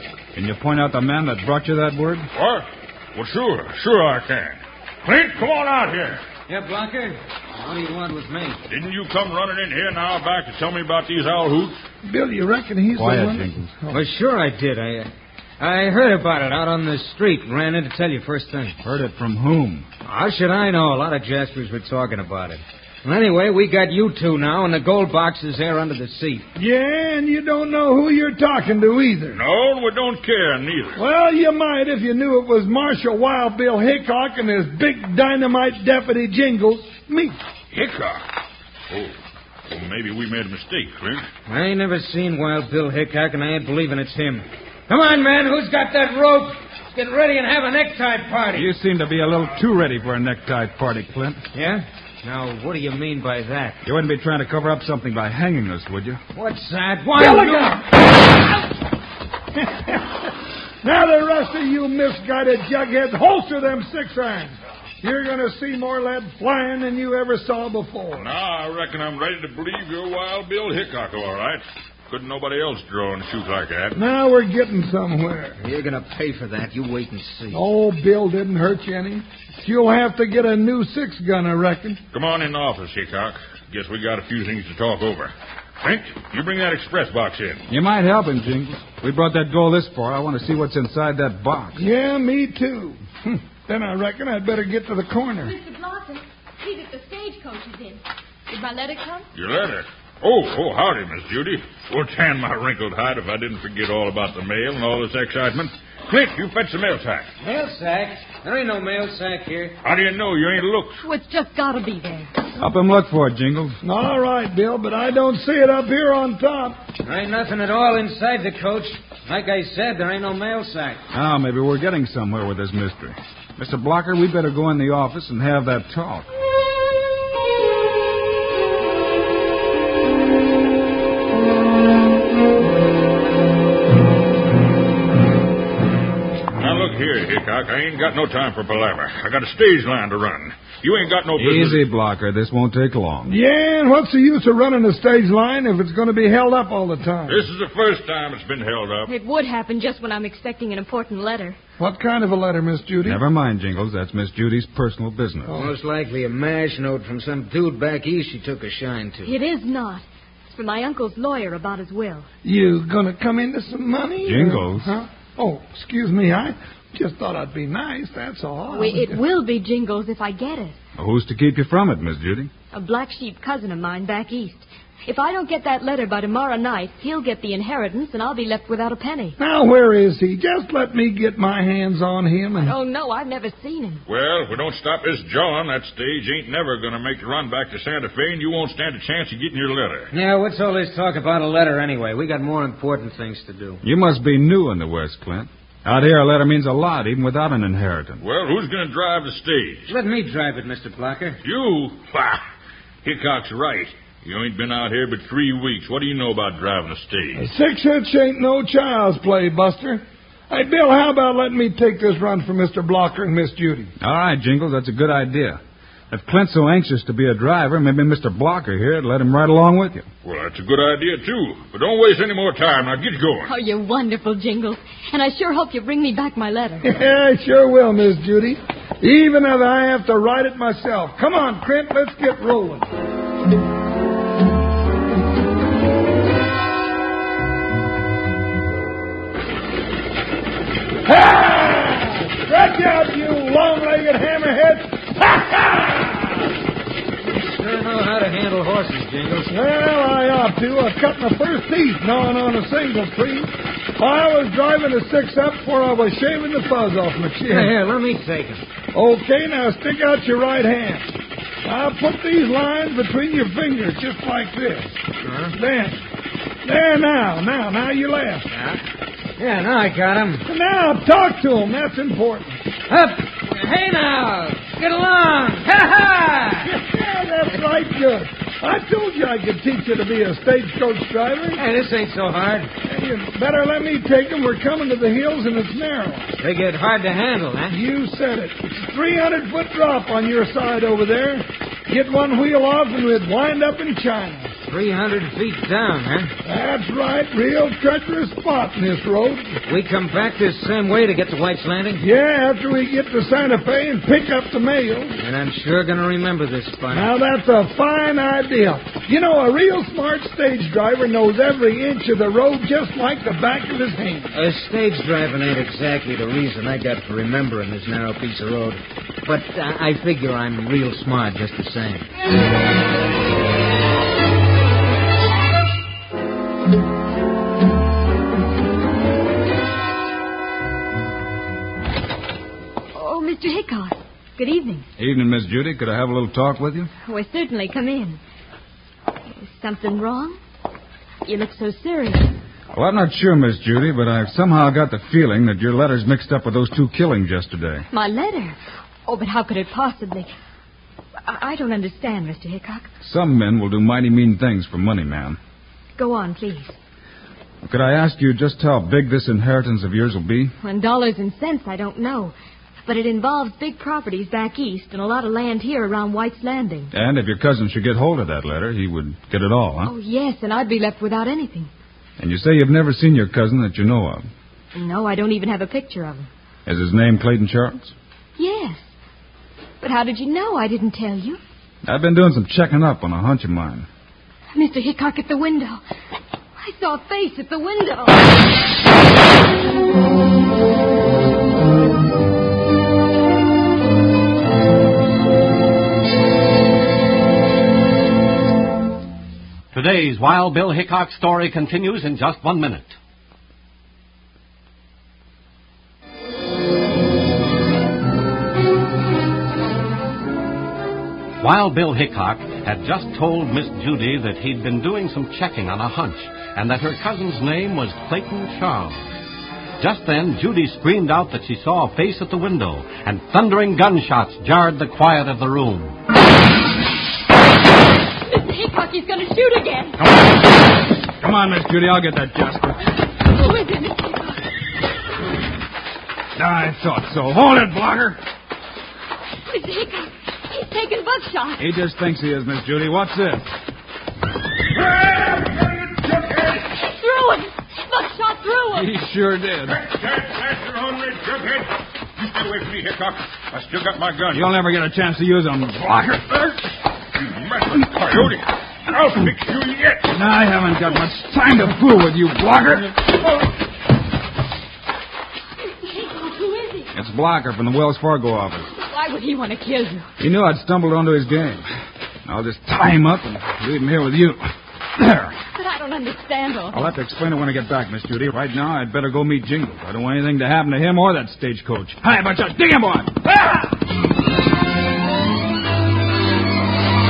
Can you point out the man that brought you that word? What? Well, sure, sure I can. Clint, come on out here. Yeah, Blanker? What do you want with me? Didn't you come running in here an hour back to tell me about these owl hoots? Bill, you reckon he's the Quiet, one? Jenkins. Well, sure I did. I uh, I heard about it out on the street and ran in to tell you first thing. Heard it from whom? How should I know? A lot of Jaspers were talking about it. Well, anyway, we got you two now, and the gold box is there under the seat. Yeah, and you don't know who you're talking to either. No, and we don't care neither. Well, you might if you knew it was Marshal Wild Bill Hickok and his big dynamite deputy Jingles. Me. Hickok. Oh, well, maybe we made a mistake, Clint. I ain't never seen Wild Bill Hickok, and I ain't believing it's him. Come on, man, who's got that rope? Let's get ready and have a necktie party. You seem to be a little too ready for a necktie party, Clint. Yeah? Now, what do you mean by that? You wouldn't be trying to cover up something by hanging us, would you? What's that? Why? Now the rest of you misguided jugheads, holster them six irons. You're gonna see more lead flying than you ever saw before. Now I reckon I'm ready to believe you're Wild Bill Hickok, all right. Couldn't nobody else draw and shoot like that. Now we're getting somewhere. You're gonna pay for that. You wait and see. Oh, Bill didn't hurt you any. You'll have to get a new six gun, I reckon. Come on in the office, Hickok. Guess we got a few things to talk over. Clint, you bring that express box in. You might help him, Jingles. We brought that gold this far. I want to see what's inside that box. Yeah, me too. Hmm. Then I reckon I'd better get to the corner. Mr. Blossom, see that the stagecoach is in. Did my letter come? Your letter. Oh, oh, howdy, Miss Judy. Well, tan my wrinkled hide if I didn't forget all about the mail and all this excitement. Clint, you fetch the mail sack. Mail sack? There ain't no mail sack here. How do you know you ain't looked? Well, Oh, it's just got to be there. Help him look for it, Jingles. All right, Bill, but I don't see it up here on top. There ain't nothing at all inside the coach. Like I said, there ain't no mail sack. Now, Ah, maybe we're getting somewhere with this mystery. Mr. Blocker, we better go in the office and have that talk. Now look here, Hickok. I ain't got no time for palaver. I got a stage line to run. You ain't got no business. Easy, Blocker. This won't take long. Yeah, and what's the use of running a stage line if it's going to be held up all the time? This is the first time it's been held up. It would happen just when I'm expecting an important letter. What kind of a letter, Miss Judy? Never mind, Jingles. That's Miss Judy's personal business. Most likely a mash note from some dude back east she took a shine to. It is not. It's from my uncle's lawyer about his will. You gonna come into some money? Jingles. Huh? Oh, excuse me. I just thought I'd be nice. That's all. Well, it will be Jingles if I get it. Who's to keep you from it, Miss Judy? A black sheep cousin of mine back east. If I don't get that letter by tomorrow night, he'll get the inheritance and I'll be left without a penny. Now where is he? Just let me get my hands on him. And Oh, no, I've never seen him. Well, if we don't stop this jawing, that stage ain't never going to make the run back to Santa Fe, and you won't stand a chance of getting your letter. Yeah, what's all this talk about a letter anyway? We got more important things to do. You must be new in the West, Clint. Out here, a letter means a lot, even without an inheritance. Well, who's going to drive the stage? Let me drive it, Mr. Blocker. You? Ha! Hickok's right. You ain't been out here but three weeks. What do you know about driving a stage? six hits ain't no child's play, Buster. Hey, Bill, how about letting me take this run for Mr. Blocker and Miss Judy? All right, Jingles, that's a good idea. If Clint's so anxious to be a driver, maybe Mr. Blocker here would let him ride along with you. Well, that's a good idea, too. But don't waste any more time. Now get going. Oh, you're wonderful, Jingles. And I sure hope you bring me back my letter. Yeah, I sure will, Miss Judy. Even if I have to write it myself. Come on, Clint, let's get rolling. Ah! Stretch out, you long-legged hammerhead! Sure know how to handle horses, Jingles. Well, I ought to. I cut my first teeth gnawing on a single tree. I was driving a six-up before I was shaving the fuzz off my chin. Here, here, let me take him. Okay, now stick out your right hand. Now put these lines between your fingers, just like this. Then, there now, now, now you laugh. Yeah, now I got him. Now talk to him. That's important. Up! Hey now! Get along! Ha ha! Yeah, that's right, good. I told you I could teach you to be a stagecoach driver. Hey, this ain't so hard. Hey, You better let me take him. We're coming to the hills and it's narrow. They get hard to handle, huh? You said it. It's a 300 foot drop on your side over there. Get one wheel off and we'd wind up in China. 300 feet down, huh? That's right, real treacherous spot in this road. We come back this same way to get to White's Landing? Yeah, after we get to Santa Fe and pick up the mail. And I'm sure gonna remember this spot. Now that's a fine idea. You know, a real smart stage driver knows every inch of the road just like the back of his hand. Uh, stage driving ain't exactly the reason I got for remembering this narrow piece of road. But uh, I figure I'm real smart just the same. Oh, Mr. Hickok. Good evening. Evening, Miss Judy. Could I have a little talk with you? Why, Oh, certainly, come in. Is something wrong? You look so serious. Well, I'm not sure, Miss Judy, but I've somehow got the feeling that your letter's mixed up with those two killings yesterday. My letter. Oh, but how could it possibly? I, I don't understand, Mr. Hickok. Some men will do mighty mean things for money, ma'am. Go on, please. Could I ask you just how big this inheritance of yours will be? In dollars and cents, I don't know. But it involves big properties back east and a lot of land here around White's Landing. And if your cousin should get hold of that letter, he would get it all, huh? Oh, yes, and I'd be left without anything. And you say you've never seen your cousin that you know of. No, I don't even have a picture of him. Is his name Clayton Charles? Yes. But how did you know I didn't tell you? I've been doing some checking up on a hunch of mine. Mr. Hickok at the window. I saw a face at the window. Today's Wild Bill Hickok story continues in just one minute. Wild Bill Hickok had just told Miss Judy that he'd been doing some checking on a hunch and that her cousin's name was Clayton Charles. Just then, Judy screamed out that she saw a face at the window, and thundering gunshots jarred the quiet of the room. Mr. Hickok, he's going to shoot again. Come on, Miss Judy, I'll get that Jasper. Who is it, Mr. Hickok? I thought so. Hold it, Blocker. Mr. Hickok, he's taken buckshot. He just thinks he is, Miss Judy. What's this? Through him. Buckshot through him. He sure did. That's your own red jughead. Stay away from me, Hickok. I still got my gun. You'll never get a chance to use him, Blocker. You meddling coyote. I'll fix you yet. And I haven't got much time to fool with you, Blocker. Mr. Hickok, who is he? It's Blocker from the Wells Fargo office. Why would he want to kill you? He knew I'd stumbled onto his game. I'll just tie him up and leave him here with you. There. But I don't understand all. I'll have to explain it when I get back, Miss Judy. Right now, I'd better go meet Jingle. I don't want anything to happen to him or that stagecoach. Hi, bunch of dig him on! Ah!